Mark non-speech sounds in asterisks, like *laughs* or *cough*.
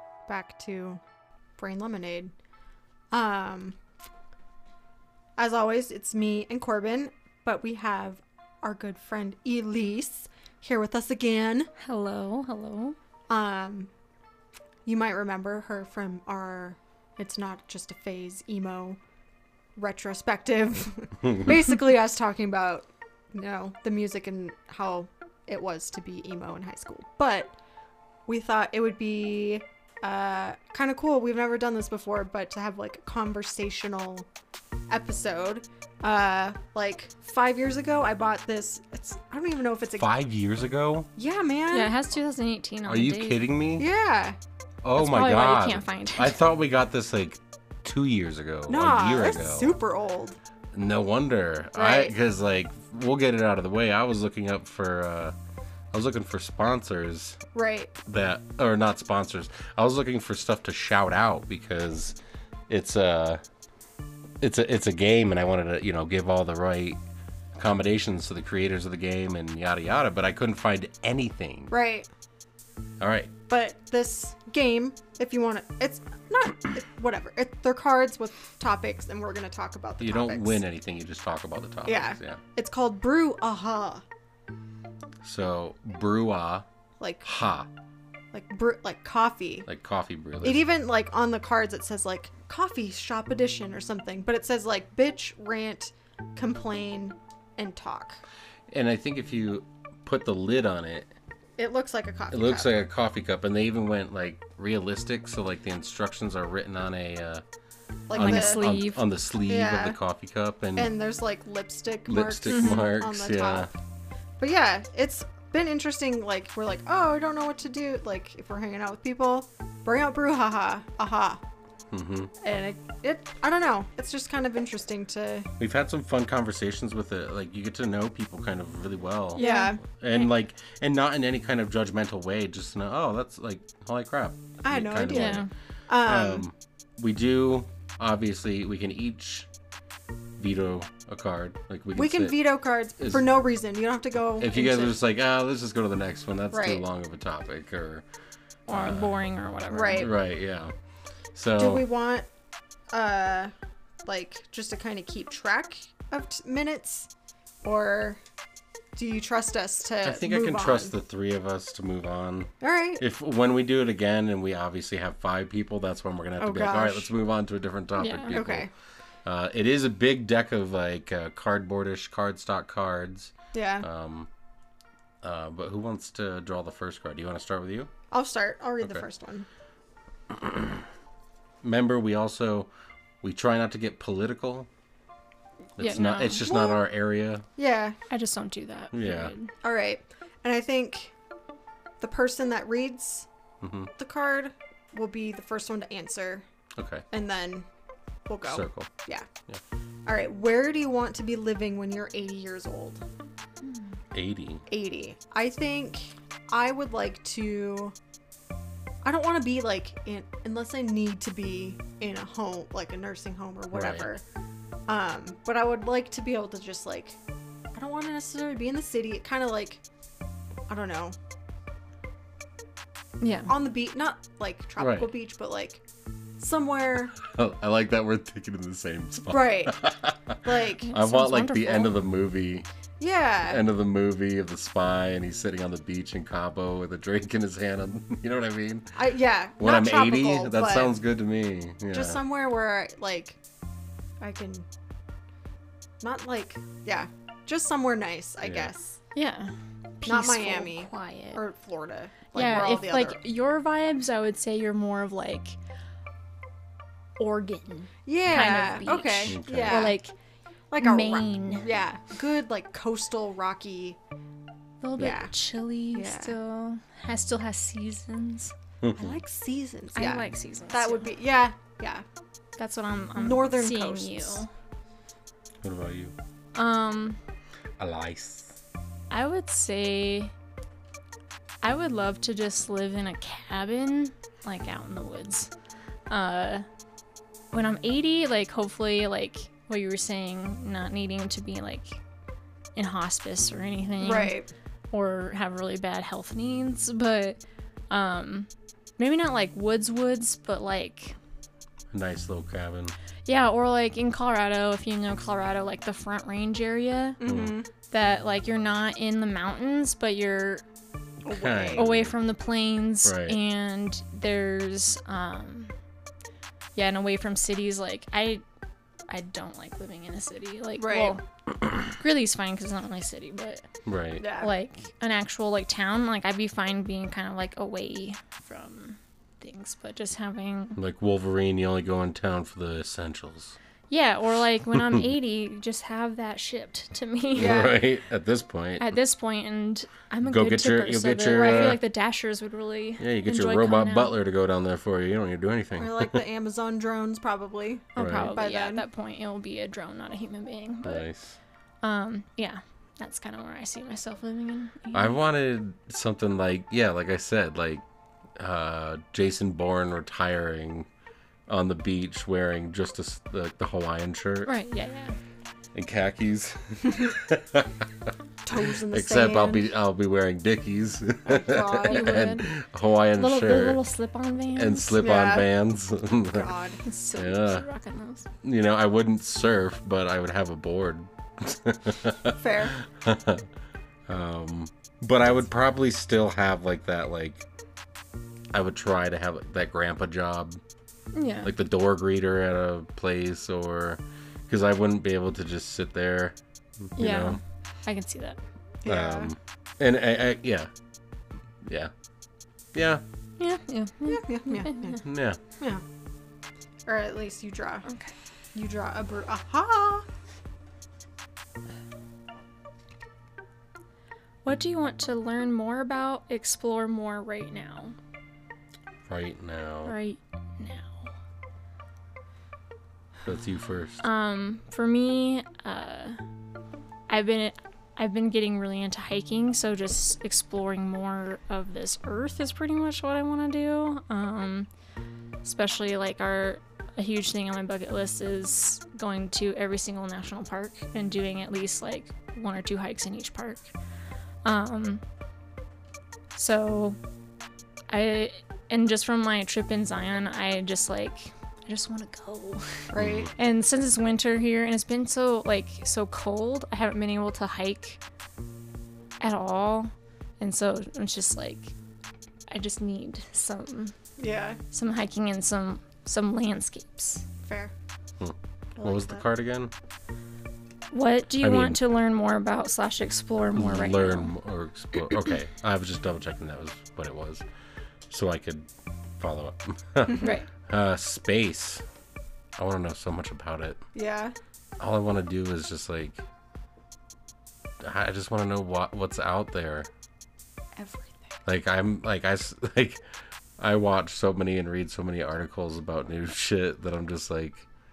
to Brain Lemonade. Um, as always, it's me and Corbin, but we have our good friend Elise here with us again. Hello, hello. Um, you might remember her from our "It's Not Just a Phase" emo retrospective. Basically, us talking about you know the music and how it was to be emo in high school. But we thought it would be uh, kind of cool. We've never done this before, but to have like a conversational episode. Uh, like five years ago, I bought this. It's I don't even know if it's a Five years ago? yeah, man. Yeah, it has 2018 on Are the you date. kidding me? Yeah. Oh That's my probably god. why you can't find it. *laughs* I thought we got this like two years ago, Nah, a year that's ago. super old. No wonder. I Right. because like we'll get it out of the way. I was looking up for uh I was looking for sponsors Right. that or not sponsors. I was looking for stuff to shout out because it's a it's a it's a game and I wanted to, you know, give all the right accommodations to the creators of the game and yada yada, but I couldn't find anything. Right. All right. But this game, if you want to, it's not it, whatever. It, they're cards with topics, and we're gonna talk about the. You don't topics. win anything, you just talk about the topics. Yeah. It's called Brew Aha, So brua like ha, like brew like coffee. like coffee brew. It even like on the cards it says like coffee shop edition or something, but it says like bitch, rant, complain, and talk. and I think if you put the lid on it, It looks like a coffee. it looks cup. like a coffee cup. And they even went like realistic, so like the instructions are written on a uh, like on, a the- on- sleeve. on, the sleeve of Yeah. the coffee cup and, and there's like lipstick marks lipstick marks. on the yeah, top. But yeah, it's been interesting. Like we're like, oh, I don't know what to do. Like if we're hanging out with people, bring out brouhaha, aha. Mm-hmm. And it, it, I don't know. It's just kind of interesting to, we've had some fun conversations with it. Like you get to know people kind of really well. yeah. And like, and not in any kind of judgmental way. Just in a, oh, that's like holy crap. I had no kind of idea. way. yeah. Um, Um, we do obviously we can each veto a card. Like we can, we can sit- veto cards is- for no reason. You don't have to go. If you guys into- are just like, oh, let's just go to the next one. That's Right. too long of a topic, or Or boring or whatever. right. right, yeah. So Do we want, uh, like just to kind of keep track of t- minutes, or do you trust us to? I think I can trust the three of us to move on. All right. If when we do it again, and we obviously have five people, that's when we're gonna have to Oh, be like, all right, gosh. let's move on to a different topic. Yeah. people." Okay. Uh, it is a big deck of like uh, cardboardish cardstock cards. Yeah. Um, uh, but who wants to draw the first card? Do you want to start with you? I'll start. I'll read the okay. first one. remember we also we try not to get political it's Yeah, not no. it's just not our area Yeah. I just don't do that. Yeah. period. All right. And I think the person that reads Mm-hmm. the card will be the first one to answer, okay and then we'll go. circle Yeah. Yeah. All right. Where do you want to be living when you're 80 years old? 80 80. I think I would like to. I don't want to be like in, unless I need to be in a home, like a nursing home or whatever. Um, but I would like to be able to just like, I don't want to necessarily be in the city. It kind of like, I don't know, Yeah. on the beach, not like tropical Right. beach, but like *laughs* somewhere, Oh, i like that we're thinking in the same *laughs* spot right? like, i Sounds want like the wonderful. end of the movie yeah, end of the movie of the spy and he's sitting on the beach in cabo with a drink in his hand *laughs* and, you know what i mean I yeah. when not i'm 80 tropical, that but- sounds good to me yeah just somewhere where like I can not like yeah, just somewhere nice, I Yeah. guess, Yeah. Not Peaceful, Miami. Quiet. or Florida. where yeah, all if the like other- your vibes, I would say you're more of like Oregon yeah, beach. okay, Okay. yeah, or like like a Maine. ro- yeah, good like coastal rocky. a little bit Yeah. chilly Yeah. still. Has still has seasons. Mm-hmm. I like seasons. I Yeah. like seasons. that too. would be yeah, yeah. that's what I'm, I'm Northern seeing coasts. you. what about you Um, alice I would say I would love to just live in a cabin, like out in the woods. Uh, when I'm 80, like hopefully, like what you were saying, not needing to be like in hospice or anything, Right. Or have really bad health needs, but um, maybe not like woods woods, but like Nice little cabin. yeah, or like in Colorado, if you know Colorado, like the Front Range area, Oh, mm-hmm. that like you're not in the mountains, but you're Kind. Oh, away from the plains Right. and there's um yeah and away from cities like i i don't like living in a city like Right. well *coughs* greeley's fine because it's not really a city but Right. Yeah. like an actual like town like i'd be fine being kind of like away from things but just having Like Wolverine, you only go in town for the essentials. yeah or like when *coughs* i'm 80 just have that shipped to me Yeah. *laughs* Right? At this *laughs* point. at this point and i'm a Go good get your- tipper you'll so get the- your, i uh, feel like the dashers would really yeah, you get enjoy your coming robot out. butler to go down there for you. You don't need to do anything. Or like the Amazon drones, probably. Oh, Right. probably. By yeah, then. at that point, it will be a drone, not a human being. But Nice. um, yeah, that's kind of where I see myself living in. I wanted something like yeah, like I said, like uh, Jason Bourne retiring on the beach wearing just a s like the Hawaiian shirt right. Yeah. Yeah. and khakis. Toes in the *laughs* Except I'll sand. be I'll be wearing Dickies *laughs* God. You and would. Hawaiian Little the shirt little slip-on vans. and slip Yeah. on bands. *laughs* God. It's So Yeah. yeah. Rocking those. you know, I wouldn't surf, but I would have a board. Fair. *laughs* Um, but I would probably still have like that like I would try to have that grandpa job Yeah. like the door greeter at a place or because I wouldn't be able to just sit there. You yeah. Know? I can see that. Yeah. Um, and I, I, yeah, yeah, yeah, Yeah. Yeah. yeah. yeah, yeah, yeah, yeah, yeah. yeah. Or at least you draw. Okay. You draw a bird. Aha! What do you want to learn more about? Explore more right now. Right now, Right now. that's you first. Um, for me, uh, I've been I've been getting really into hiking, so just exploring more of this earth is pretty much what I want to do. Um, especially like our a huge thing on my bucket list is going to every single national park and doing at least like one or two hikes in each park. Um, so I and just from my trip in Zion, I just like I just want to go. Right? And since it's winter here and it's been so like so cold, I haven't been able to hike at all. And so it's just like I just need some Mm-hmm. Yeah. some hiking and some some landscapes. Fair. I what like was the that. card again? What do you I want mean- to learn more about slash explore more right Learn now? mo- or explore. okay, I was just double checking that was what it was, so I could follow up. *laughs* Right. uh, space. I want to know so much about it. Yeah. all I want to do is just like I I just want to know what what's out there. Everything. Like I'm like I s- *laughs* like I watch so many and read so many articles about new *laughs* shit that I'm just like